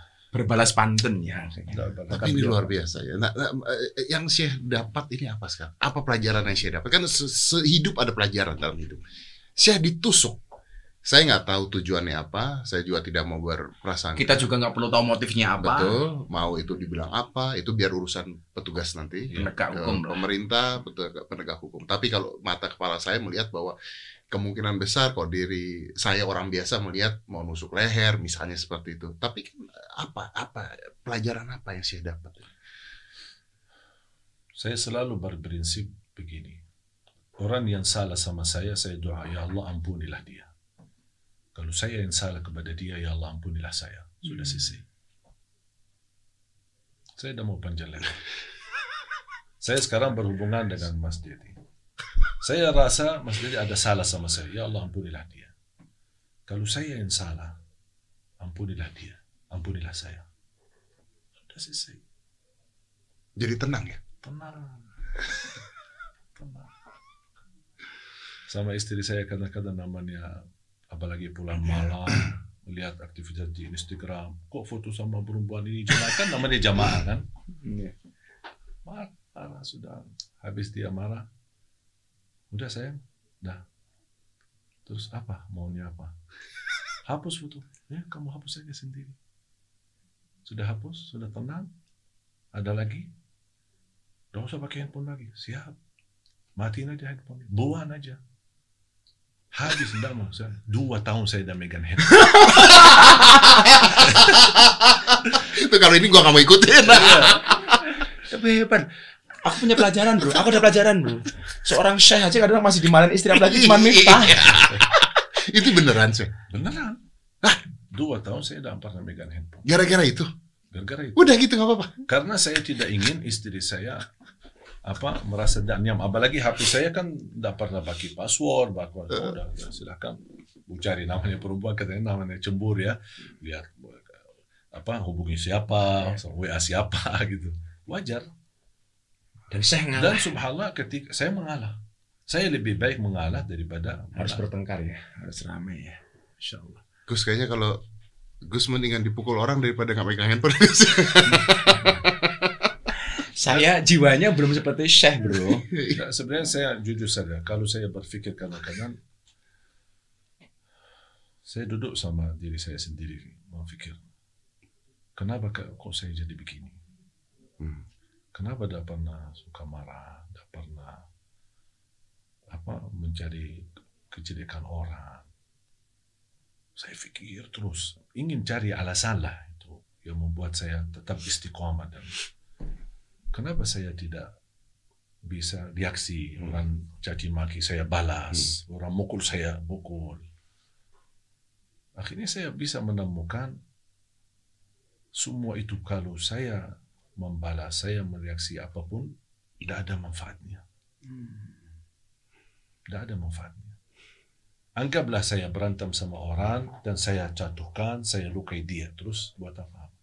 Berbalas pantun ya. Tapi ini luar biasa ya. Nah, nah, eh, yang saya dapat ini apa sekarang? Apa pelajaran yang saya dapat? Kan se- sehidup ada pelajaran dalam hidup. Saya ditusuk. Saya nggak tahu tujuannya apa. Saya juga tidak mau berprasangka. Kita juga nggak perlu tahu motifnya apa. Betul. Mau itu dibilang apa? Itu biar urusan petugas nanti. Penegak ke hukum pemerintah, betul penegak hukum. Tapi kalau mata kepala saya melihat bahwa kemungkinan besar kok diri saya orang biasa melihat mau nusuk leher misalnya seperti itu. Tapi kan apa apa pelajaran apa yang saya dapat? Saya selalu berprinsip begini. Orang yang salah sama saya, saya doa, ya Allah ampunilah dia. Kalau saya yang salah kepada dia, ya Allah ampunilah saya. Sudah selesai. Saya tidak mau panjang lagi. Saya sekarang berhubungan dengan Mas Dedi. Saya rasa Mas Dedi ada salah sama saya. Ya Allah ampunilah dia. Kalau saya yang salah, ampunilah dia. Ampunilah saya. Sudah selesai. Jadi tenang ya. Tenang. Tenang. Sama istri saya kadang-kadang namanya apalagi pulang malam melihat aktivitas di Instagram kok foto sama perempuan ini jamaah kan namanya jamaah kan Iya. marah sudah habis dia marah udah sayang dah terus apa maunya apa hapus foto ya kamu hapus saja sendiri sudah hapus sudah tenang ada lagi Gak usah pakai handphone lagi. Siap. Matiin aja handphone. Buang aja. Habis enggak mau. Saya, dua tahun saya udah megang handphone. itu kalau ini gua nggak mau ikutin. Tapi hebat. Aku punya pelajaran bro. Aku ada pelajaran bro. Seorang syekh aja kadang masih dimarahin istri apalagi cuma miftah. itu beneran sih. Beneran. Dua tahun saya udah pernah megang handphone. Gara-gara itu. Gara-gara itu. Udah gitu nggak apa-apa. Karena saya tidak ingin istri saya apa merasa tidak nyaman. Apalagi HP saya kan tidak pernah pakai password, bahkan oh, udah, udah, silakan Bu cari namanya perempuan katanya namanya cembur ya. Lihat apa hubungi siapa, WA siapa gitu. Wajar. Dan saya Dan ngalah. subhanallah ketika saya mengalah. Saya lebih baik mengalah daripada Harus menang. bertengkar ya. Harus ramai ya. Insya Allah. Gus kayaknya kalau Gus mendingan dipukul orang daripada nggak megang handphone. Saya jiwanya belum seperti Syekh, Bro. Ya, sebenarnya saya jujur saja, kalau saya berpikir kadang-kadang, saya duduk sama diri saya sendiri, berpikir, kenapa ke- kok saya jadi begini? Hmm. Kenapa tidak pernah suka marah, tidak pernah apa mencari kejelekan orang? Saya pikir terus ingin cari alasan lah itu yang membuat saya tetap istiqomah dan kenapa saya tidak bisa reaksi orang caci maki saya balas, orang mukul saya mukul. Akhirnya saya bisa menemukan semua itu kalau saya membalas, saya mereaksi apa pun, tidak ada manfaatnya. Tidak ada manfaatnya. Anggaplah saya berantem sama orang dan saya jatuhkan, saya lukai dia. Terus buat apa?